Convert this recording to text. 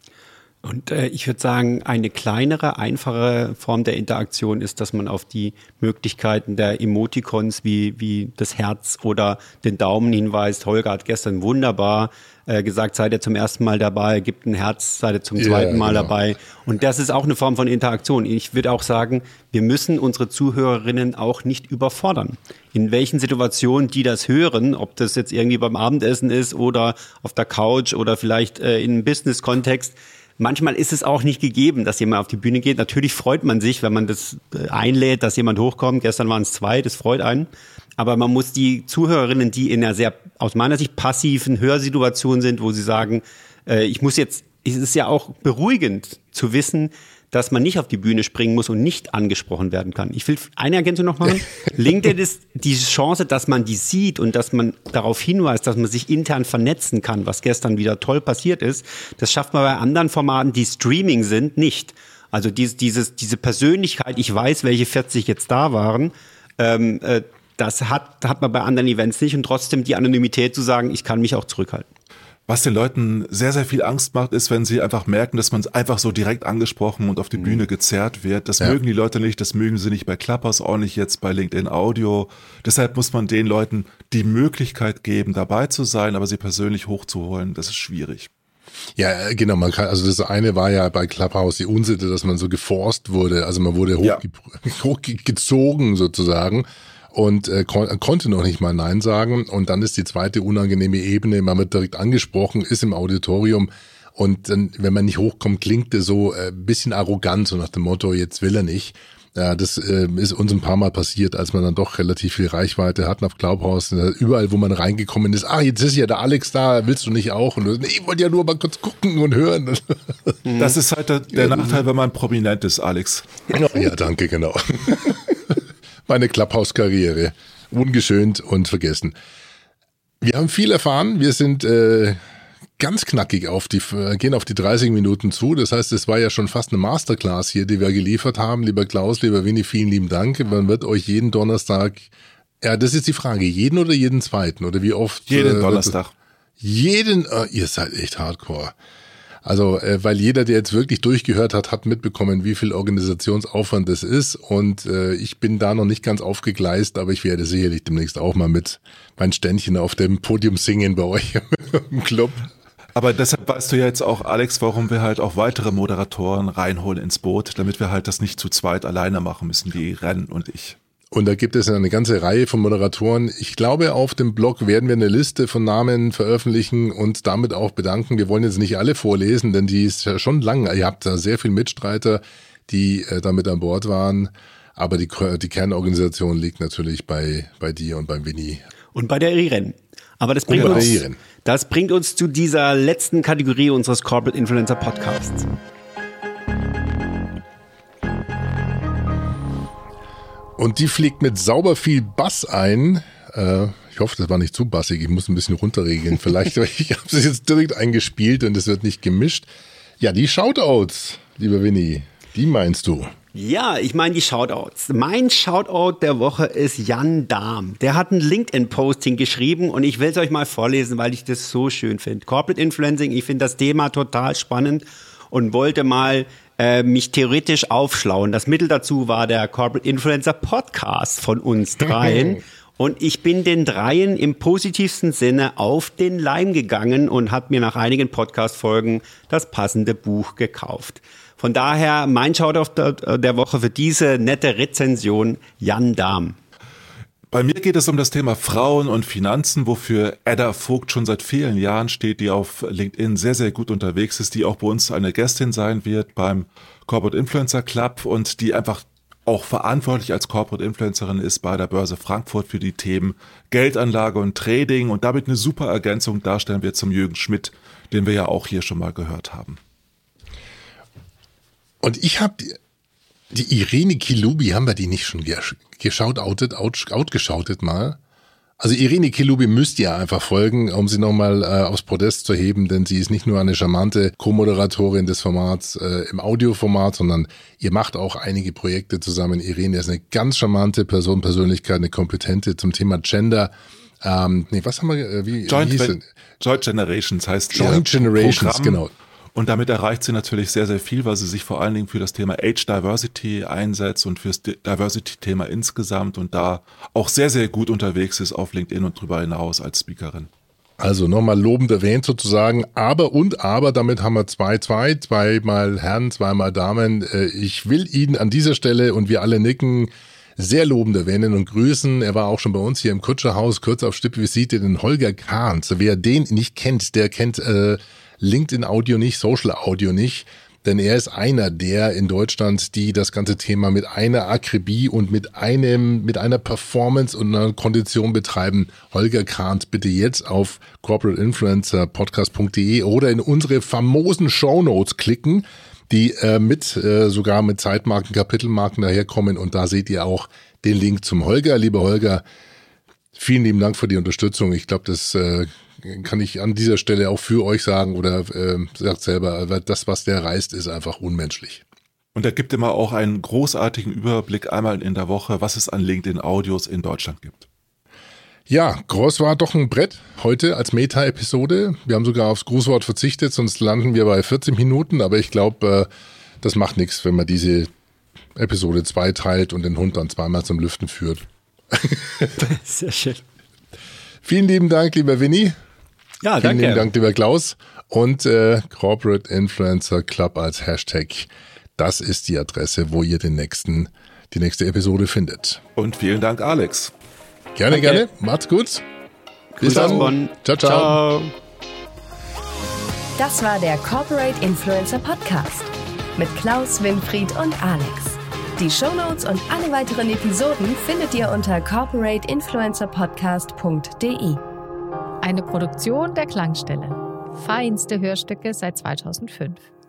Und äh, ich würde sagen, eine kleinere, einfache Form der Interaktion ist, dass man auf die Möglichkeiten der Emoticons wie, wie das Herz oder den Daumen hinweist. Holger hat gestern wunderbar äh, gesagt, seid ihr zum ersten Mal dabei, gibt ein Herz, seid ihr zum zweiten ja, Mal genau. dabei. Und das ist auch eine Form von Interaktion. Ich würde auch sagen, wir müssen unsere Zuhörerinnen auch nicht überfordern. In welchen Situationen die das hören, ob das jetzt irgendwie beim Abendessen ist oder auf der Couch oder vielleicht äh, in einem Business-Kontext, Manchmal ist es auch nicht gegeben, dass jemand auf die Bühne geht. Natürlich freut man sich, wenn man das äh, einlädt, dass jemand hochkommt. Gestern waren es zwei, das freut einen. Aber man muss die Zuhörerinnen, die in einer sehr, aus meiner Sicht, passiven Hörsituation sind, wo sie sagen, äh, ich muss jetzt, es ist ja auch beruhigend zu wissen, dass man nicht auf die Bühne springen muss und nicht angesprochen werden kann. Ich will eine Ergänzung noch machen. LinkedIn ist die Chance, dass man die sieht und dass man darauf hinweist, dass man sich intern vernetzen kann, was gestern wieder toll passiert ist. Das schafft man bei anderen Formaten, die Streaming sind, nicht. Also dieses, dieses, diese Persönlichkeit, ich weiß, welche 40 jetzt da waren, ähm, äh, das hat, hat man bei anderen Events nicht und trotzdem die Anonymität zu sagen, ich kann mich auch zurückhalten. Was den Leuten sehr, sehr viel Angst macht, ist, wenn sie einfach merken, dass man einfach so direkt angesprochen und auf die mhm. Bühne gezerrt wird. Das ja. mögen die Leute nicht, das mögen sie nicht bei Clubhouse, auch nicht jetzt bei LinkedIn Audio. Deshalb muss man den Leuten die Möglichkeit geben, dabei zu sein, aber sie persönlich hochzuholen. Das ist schwierig. Ja, genau, man kann, also das eine war ja bei Clubhouse die Unsitte, dass man so geforst wurde, also man wurde hochge ja. hochgezogen sozusagen und äh, kon konnte noch nicht mal Nein sagen. Und dann ist die zweite unangenehme Ebene, man wird direkt angesprochen, ist im Auditorium. Und dann, wenn man nicht hochkommt, klingt es so äh, bisschen arrogant, so nach dem Motto, jetzt will er nicht. Ja, das äh, ist uns ein paar Mal passiert, als man dann doch relativ viel Reichweite hatten auf Clubhouse. Überall, wo man reingekommen ist, ah, jetzt ist ja der Alex da, willst du nicht auch? Und nee, ich wollte ja nur mal kurz gucken und hören. Das ist halt der, der Nachteil, wenn man prominent ist, Alex. Ja, danke, genau meine Clubhouse-Karriere. Ungeschönt und vergessen. Wir haben viel erfahren. Wir sind äh, ganz knackig auf die, gehen auf die 30 Minuten zu. Das heißt, es war ja schon fast eine Masterclass hier, die wir geliefert haben. Lieber Klaus, lieber Winnie, vielen lieben Dank. Man wird euch jeden Donnerstag, ja, das ist die Frage, jeden oder jeden zweiten oder wie oft? Jeden äh, Donnerstag. Jeden, äh, ihr seid echt hardcore. Also, äh, weil jeder, der jetzt wirklich durchgehört hat, hat mitbekommen, wie viel Organisationsaufwand das ist. Und äh, ich bin da noch nicht ganz aufgegleist, aber ich werde sicherlich demnächst auch mal mit mein Ständchen auf dem Podium singen bei euch im Club. Aber deshalb weißt du ja jetzt auch, Alex, warum wir halt auch weitere Moderatoren reinholen ins Boot, damit wir halt das nicht zu zweit alleine machen müssen, die Rennen und ich. Und da gibt es eine ganze Reihe von Moderatoren. Ich glaube, auf dem Blog werden wir eine Liste von Namen veröffentlichen und damit auch bedanken. Wir wollen jetzt nicht alle vorlesen, denn die ist ja schon lang. Ihr habt da sehr viele Mitstreiter, die äh, damit an Bord waren. Aber die, die Kernorganisation liegt natürlich bei, bei dir und beim Winnie. Und bei der Iren. Aber das bringt, uns, das bringt uns zu dieser letzten Kategorie unseres Corporate Influencer Podcasts. Und die fliegt mit sauber viel Bass ein. Äh, ich hoffe, das war nicht zu bassig. Ich muss ein bisschen runterregeln. Vielleicht, ich habe es jetzt direkt eingespielt und es wird nicht gemischt. Ja, die Shoutouts, lieber Winnie, die meinst du? Ja, ich meine die Shoutouts. Mein Shoutout der Woche ist Jan Dahm. Der hat ein LinkedIn-Posting geschrieben und ich will es euch mal vorlesen, weil ich das so schön finde. Corporate Influencing, ich finde das Thema total spannend und wollte mal äh, mich theoretisch aufschlauen. Das Mittel dazu war der Corporate Influencer Podcast von uns dreien. Und ich bin den dreien im positivsten Sinne auf den Leim gegangen und habe mir nach einigen Podcast-Folgen das passende Buch gekauft. Von daher mein Shoutout der Woche für diese nette Rezension Jan Dahm. Bei mir geht es um das Thema Frauen und Finanzen, wofür Edda Vogt schon seit vielen Jahren steht, die auf LinkedIn sehr, sehr gut unterwegs ist, die auch bei uns eine Gästin sein wird beim Corporate Influencer Club und die einfach auch verantwortlich als Corporate Influencerin ist bei der Börse Frankfurt für die Themen Geldanlage und Trading und damit eine super Ergänzung darstellen wir zum Jürgen Schmidt, den wir ja auch hier schon mal gehört haben. Und ich habe die Irene Kilubi, haben wir die nicht schon geschaut, outet, out, outgeschautet mal? Also Irene Kilubi müsst ihr einfach folgen, um sie nochmal äh, aufs Podest zu heben, denn sie ist nicht nur eine charmante Co-Moderatorin des Formats äh, im Audioformat, sondern ihr macht auch einige Projekte zusammen. Irene ist eine ganz charmante Person, Persönlichkeit, eine kompetente zum Thema Gender. Ähm, nee, was haben wir, äh, wie, Joint, wie hieß Joint Generations heißt Joint Generations, Programm. genau. Und damit erreicht sie natürlich sehr, sehr viel, weil sie sich vor allen Dingen für das Thema Age Diversity einsetzt und fürs Diversity-Thema insgesamt und da auch sehr, sehr gut unterwegs ist auf LinkedIn und darüber hinaus als Speakerin. Also nochmal lobend erwähnt sozusagen, aber und aber, damit haben wir zwei, zwei, zweimal Herren, zweimal Damen. Äh, ich will ihn an dieser Stelle und wir alle nicken sehr lobend erwähnen und grüßen. Er war auch schon bei uns hier im Kutscherhaus, kurz auf Stippvisite, den Holger Kahns. Wer den nicht kennt, der kennt äh, LinkedIn Audio nicht, Social Audio nicht. Denn er ist einer der in Deutschland, die das ganze Thema mit einer Akribie und mit einem, mit einer Performance und einer Kondition betreiben. Holger Krant, bitte jetzt auf corporateinfluencerpodcast.de oder in unsere famosen Show Notes klicken, die äh, mit, äh, sogar mit Zeitmarken, Kapitelmarken daherkommen. Und da seht ihr auch den Link zum Holger. Lieber Holger, vielen lieben Dank für die Unterstützung. Ich glaube, das äh, kann ich an dieser Stelle auch für euch sagen oder äh, sagt selber, das, was der reißt, ist einfach unmenschlich. Und er gibt immer auch einen großartigen Überblick einmal in der Woche, was es an LinkedIn-Audios in Deutschland gibt. Ja, Groß war doch ein Brett heute als Meta-Episode. Wir haben sogar aufs Grußwort verzichtet, sonst landen wir bei 14 Minuten. Aber ich glaube, äh, das macht nichts, wenn man diese Episode zweiteilt und den Hund dann zweimal zum Lüften führt. Sehr schön. Vielen lieben Dank, lieber Winnie. Ja, Vielen danke. Vielen Dank, lieber Klaus. Und äh, Corporate Influencer Club als Hashtag. Das ist die Adresse, wo ihr den nächsten, die nächste Episode findet. Und vielen Dank, Alex. Gerne, danke. gerne. Macht's gut. Bis dann. Ciao, ciao, ciao. Das war der Corporate Influencer Podcast mit Klaus, Winfried und Alex. Die Shownotes und alle weiteren Episoden findet ihr unter corporateinfluencerpodcast.de. Eine Produktion der Klangstelle. Feinste Hörstücke seit 2005.